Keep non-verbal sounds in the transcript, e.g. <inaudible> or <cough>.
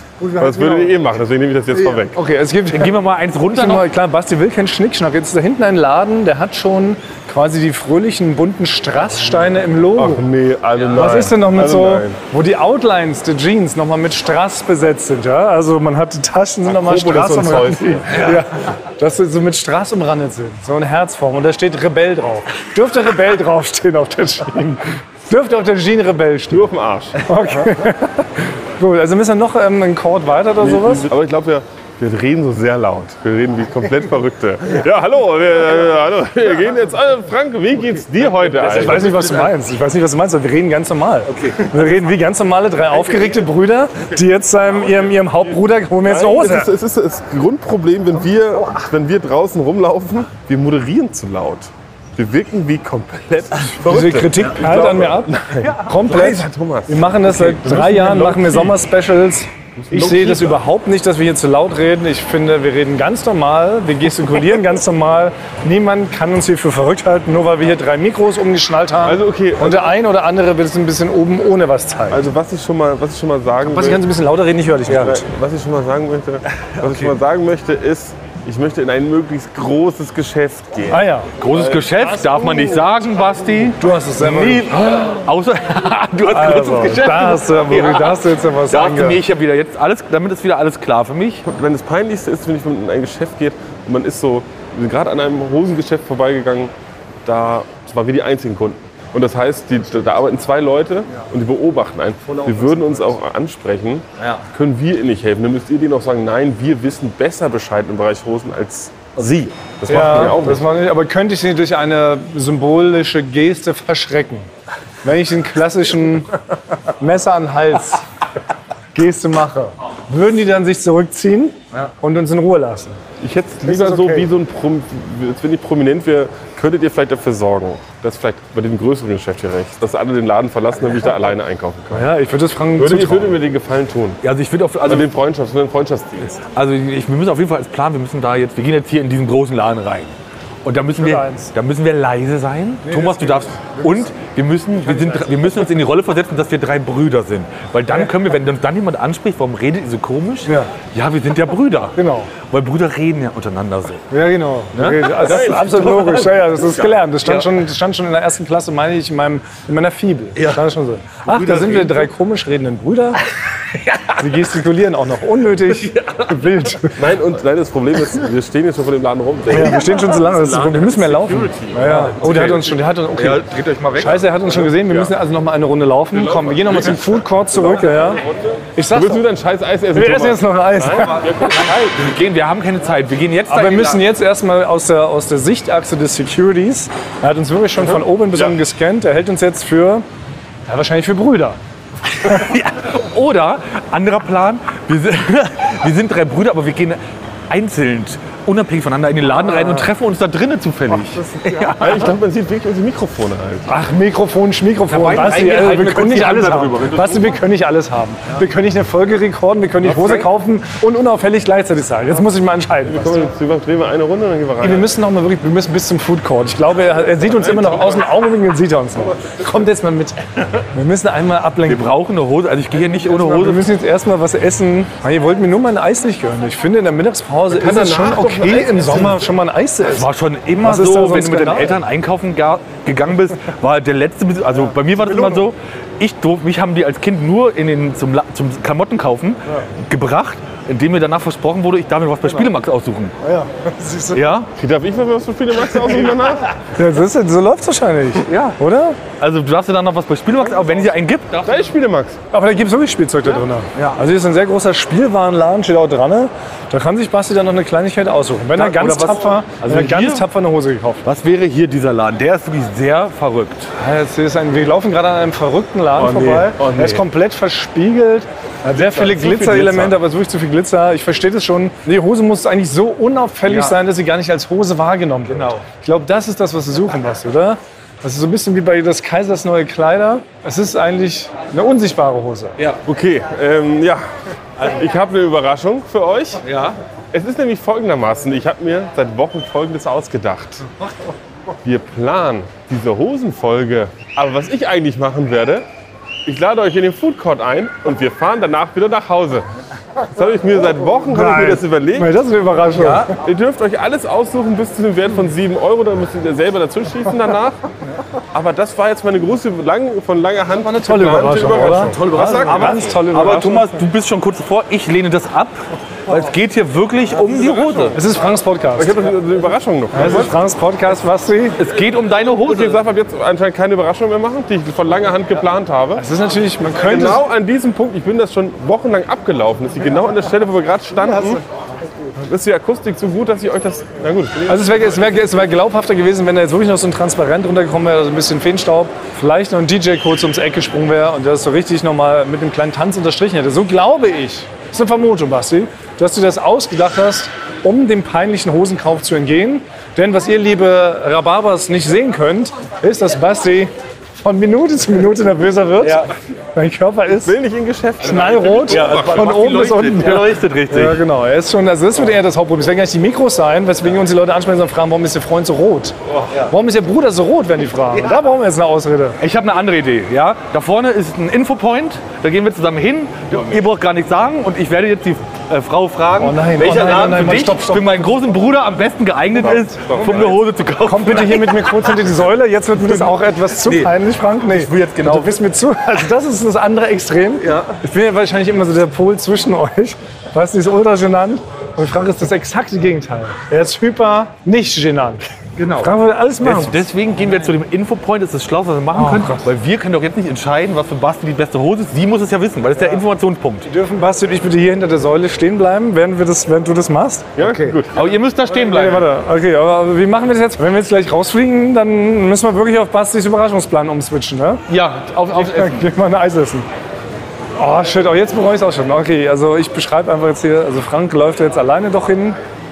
Gut, Aber Das würde ich eh machen, deswegen nehme ich das jetzt vorweg. Okay, es gibt Dann gehen wir mal eins runter. Schon noch. mal, klar, Basti will keinen Schnickschnack. Jetzt ist da hinten ein Laden, der hat schon quasi die fröhlichen bunten Strasssteine im Logo. Ach nee, alle nein. Was ist denn noch mit alle so, Nein. wo die Outlines der Jeans nochmal mit Strass besetzt sind? Ja? Also man hat die Taschen sind nochmal Kobo, das Strass ist so ein umrandet. <laughs> Ja. Dass sie so mit Strass umrandet sind. So eine Herzform. Und da steht Rebell drauf. Dürfte Rebell draufstehen auf der Jeans. Dürfte auf der Jeans Rebell stehen. Nur auf dem Arsch. Okay. Gut, also müssen wir noch ähm, einen Chord weiter oder sowas? Aber ich glaube, wir, wir reden so sehr laut. Wir reden wie komplett Verrückte. Ja, hallo, wir, äh, hallo. wir gehen jetzt. Äh, Frank, wie geht's dir heute Ich weiß eigentlich? nicht, was du meinst. Ich weiß nicht, was du meinst, aber wir reden ganz normal. Wir reden wie ganz normale drei aufgeregte Brüder, die jetzt ähm, ihrem, ihrem Hauptbruder holen wir jetzt eine Nein, es Hose. ist, es ist das Grundproblem, wenn wir, wenn wir draußen rumlaufen, wir moderieren zu laut. Wir wirken wie komplett Diese Verrückte. Kritik perlt an mir ab. Komplett. Leiser, Thomas. Wir machen das seit drei Jahren, machen wir Sommerspecials. Ich low sehe das key bleiben. überhaupt nicht, dass wir hier zu laut reden. Ich finde, wir reden ganz normal, wir gestikulieren ganz normal. Niemand kann uns hier für verrückt halten, nur weil wir hier drei Mikros umgeschnallt haben. Also okay. Und der ein oder andere wird es ein bisschen oben ohne was zeigen. Also was ich schon mal, was ich schon mal sagen Was ich will, äh, ganz ein bisschen lauter reden, ich höre dich nicht gut. was ich schon mal sagen möchte, was ich schon mal sagen möchte, ist, ich möchte in ein möglichst großes Geschäft gehen. Ah ja, Großes Geschäft, darf man nicht sagen, Basti. du hast es selber. Also, Nie. Außer du hast großes Geschäft. Da hast äh, du, aber, Ja. da hast du jetzt ja was Darfst du ange- nicht, ich hab wieder jetzt alles, damit ist wieder alles klar für mich. Wenn das Peinlichste ist, wenn ich in ein Geschäft geht und man ist so, wir sind gerade an einem Hosengeschäft vorbeigegangen, da waren wir die einzigen Kunden. Und das heißt, die, da arbeiten zwei Leute und die beobachten einen. Wir würden uns auch ansprechen, können wir ihnen nicht helfen. Dann müsst ihr denen auch sagen, nein, wir wissen besser Bescheid im Bereich Hosen als sie. Das macht man ja Ja, auch das nicht. war nicht, aber könnte ich sie durch eine symbolische Geste verschrecken? Wenn ich den klassischen Messer an den Hals Geste mache, würden die dann sich zurückziehen und uns in Ruhe lassen? Ich hätte es lieber so okay. wie so ein Prom jetzt wenn ich prominent wäre, könntet ihr vielleicht dafür sorgen, dass vielleicht bei dem größeren Geschäft hier rechts, dass alle den Laden verlassen, damit ich da alleine einkaufen kann. Ja, ich würde das Frank Würde, ich zutrauen. würde mir den Gefallen tun. Also ich würde auf, Also also, den Freundschafts-, den Freundschaftsdienst. also ich, wir müssen auf jeden Fall als Plan, wir müssen da jetzt, wir gehen jetzt hier in diesen großen Laden rein. Und da müssen wir, eins. da müssen wir leise sein. Thomas, du darfst. Und wir müssen, wir, sind, wir müssen uns in die Rolle versetzen, dass wir drei Brüder sind. Weil dann können wir, wenn uns dann jemand anspricht, warum redet ihr so komisch? Ja. ja wir sind ja Brüder. Genau. Weil Brüder reden ja untereinander so. Ja, genau. Okay, also Das ist absolut logisch. Ja, ja, das ist gelernt. Das stand, schon, das stand schon in der ersten Klasse, meine ich, in, meinem, in meiner Fibel. Das Stand schon so. Ach, da sind wir drei komisch redenden <laughs> Brüder. Sie gestikulieren auch noch unnötig. Wild. Nein, und nein, das Problem ist, wir stehen jetzt schon vor dem Laden rum. Ja, wir stehen schon zu lange. Das ist das Problem. Wir müssen mehr laufen. Ja, ja. Oh, der hat uns schon. Der hat uns, okay. dreht euch mal weg. Scheiße, er hat uns schon gesehen. Wir müssen also noch mal eine Runde laufen. Komm, wir gehen noch mal zum Food Court zurück. Ja. Ich Du sag's willst doch. nur dein scheiß Eis essen. Wir essen jetzt noch ein Eis. Wir, gehen, wir haben keine Zeit. Wir gehen jetzt da Aber wir in den müssen jetzt erstmal aus der, aus der Sichtachse des Securities. Er hat uns wirklich schon von oben bis unten gescannt. Er hält uns jetzt für. Ja, wahrscheinlich für <laughs> Brüder. <laughs> Oder, anderer Plan, wir sind, wir sind drei Brüder, aber wir gehen einzeln unabhängig voneinander in den Laden rein und treffen uns da drinnen zufällig. Ja, ich glaube, man sieht wirklich unsere Mikrofone halt. Ach, Mikrofon, Schmikrofon. Dabei Basti, eingehalten, äh, wir wir halt können nicht können alles nicht haben. darüber, wenn du Basti, wir können nicht alles haben. Wir können nicht eine Folge rekorden, wir können nicht Hose kaufen und unauffällig gleichzeitig sein. Jetzt muss ich mal entscheiden. Basti. Komm, jetzt drehen wir eine Runde und dann gehen wir Wir rein. müssen noch mal wirklich, wir müssen bis zum Food Court. Ich glaube, er, er sieht uns immer noch aus dem Augenwinkel, sieht er uns noch. Kommt jetzt mal mit. Wir müssen einmal Wir ablenken. brauchen eine Hose. Also ich gehe hier nicht ohne Wir Hose. müssen jetzt erstmal was essen. Ah, ihr wollt mir nur mal ein Eis nicht gönnen. Ich finde, in der Mittagspause ist es schon danach doch okay, im Sommer schon mal ein Eis zu essen. War schon immer Was ist da so so, ein wenn du mit deinen Skandal? Eltern einkaufen ga- gegangen bist, war der letzte, Bes- also bei mir war das immer so, ich durf, mich haben die als Kind nur in den, zum, La- zum Klamotten kaufen gebracht, indem mir danach versprochen wurde, ich darf mir was Genau. bei Spielemax aussuchen. Siehst du? Ja, Darf ich mal was für viele Max aussuchen danach? Ja, das ist, so läuft es wahrscheinlich. Ja. Oder? also du darfst dir dann noch was bei Spielemax, aber wenn es dir einen gibt, Da ist Spiele Max. Aber da gibt es wirklich Spielzeug da drin. Ja. Also hier ist ein sehr großer Spielwarenladen, steht auch dran. Da kann sich Basti dann noch eine Kleinigkeit aussuchen. Wenn er Ja, ganz oder was- tapfer, also wenn er hier- ganz tapfer eine Hose gekauft hat. was wäre hier dieser Laden? Der ist wirklich sehr verrückt. Ja, jetzt hier ist ein, wir laufen gerade an einem verrückten Laden Oh nee, vorbei. oh nee. Er ist komplett verspiegelt. Er hat sehr viele zu viel Glitzerelemente, Glitzer. aber es ist wirklich zu viel Glitzer. Ich verstehe das schon. Die Hose muss eigentlich so unauffällig Ja. sein, dass sie gar nicht als Hose wahrgenommen wird. Genau. Ich glaube, das ist das, was sie suchen, Basti, oder? Das ist so ein bisschen wie bei des Kaisers neue Kleider. Es ist eigentlich eine unsichtbare Hose. Okay, ähm, ja. Ich habe eine Überraschung für euch. Ja. Es ist nämlich folgendermaßen, ich habe mir seit Wochen Folgendes ausgedacht. Wir planen diese Hosenfolge. Aber was ich eigentlich machen werde, ich lade euch in den Food Court ein und wir fahren danach wieder nach Hause. Das habe ich mir seit Wochen hab ich mir das überlegt. Weil das ist eine Überraschung. Ihr dürft euch alles aussuchen bis zu einem Wert von 7 Euro, dann müsst ihr selber dazu <laughs> schießen danach. Aber das war jetzt meine große, lang, von langer Hand eine tolle Überraschung, oder? Tolle Überraschung. Aber- Ganz tolle Aber Überraschung. Thomas, du bist schon kurz davor, ich lehne das ab, weil es geht hier wirklich um die Hose. Es ist Franks Ich Podcast. habe eine Überraschung noch. Es ist Franks Podcast, Basti. Es geht um deine Okay, ich Hose. darf ab jetzt anscheinend keine Überraschung mehr machen, die ich von langer Hand geplant habe. Es ist natürlich, man Also, könnte Genau an diesem Punkt, ich bin das schon wochenlang abgelaufen, dass sie genau an der Stelle, wo wir gerade standen, ist die Akustik so gut, dass ich euch das. Na gut, Also es wäre es wär, es wär glaubhafter gewesen, wenn da jetzt wirklich noch so ein Transparent runtergekommen wäre, also ein bisschen Feenstaub, vielleicht noch ein DJ kurz ums Eck gesprungen wäre und das so richtig nochmal mit einem kleinen Tanz unterstrichen hätte. So glaube ich. Das ist eine Vermutung, Basti, dass du das ausgedacht hast, um dem peinlichen Hosenkauf zu entgehen. Denn was ihr, liebe Rhabarbers, nicht sehen könnt, ist, dass Basti von Minute zu Minute nervöser wird. Mein Körper ist will nicht in Geschäft. knallrot von oben bis unten. Der also leuchtet richtig. Ja, genau. Er ist schon, also das wird eher das Hauptproblem. Es werden gar nicht die Mikros sein, weswegen uns die Leute ansprechen und fragen, warum ist Ihr Freund so rot? Oh, Warum ist Ihr Bruder so rot, werden die fragen. Da brauchen wir jetzt eine Ausrede. Ich habe eine andere Idee. Ja? Da vorne ist ein Infopoint, da gehen wir zusammen hin. Ihr braucht gar nichts sagen und ich werde jetzt die äh, Frau fragen, Oh nein, oh welcher nein, oh Laden nein, für Mann, dich, stopp, stopp. für meinen großen Bruder am besten geeignet ist, um eine Hose zu kaufen. Komm bitte hier mit mir kurz hinter die Säule. Jetzt wird mir das auch etwas zu Nee. peinlich, Frank. Nee. Ich will jetzt genau. Du bist mir zu. Also das ist das andere Extrem. Ich bin ja wahrscheinlich immer so der Pol zwischen euch. Weißt du, ist ultra genannt. Und Frank ist das exakte Gegenteil. Er ist hyper nicht genannt. Genau. Frank würde alles machen. Des- Deswegen gehen wir zu dem Infopoint, das ist das Schlauste, was wir machen können. Weil wir können doch jetzt nicht entscheiden, was für Basti die beste Hose ist. Sie muss es ja wissen, weil das ist der Informationspunkt. Dürfen Basti und ich bitte hier hinter der Säule stehen bleiben, während, wir das, während du das machst? Ja, okay. gut. Aber ihr müsst da stehen Okay, bleiben. warte. Okay, aber wie machen wir das jetzt? Wenn wir jetzt gleich rausfliegen, dann müssen wir wirklich auf Bastis Überraschungsplan umswitchen, ne? Ja, auf, auf Dann gehen wir ein Eis essen. Oh, shit, auch jetzt bereue ich es auch schon. Okay, also ich beschreibe einfach jetzt hier, also Frank läuft da jetzt alleine doch hin.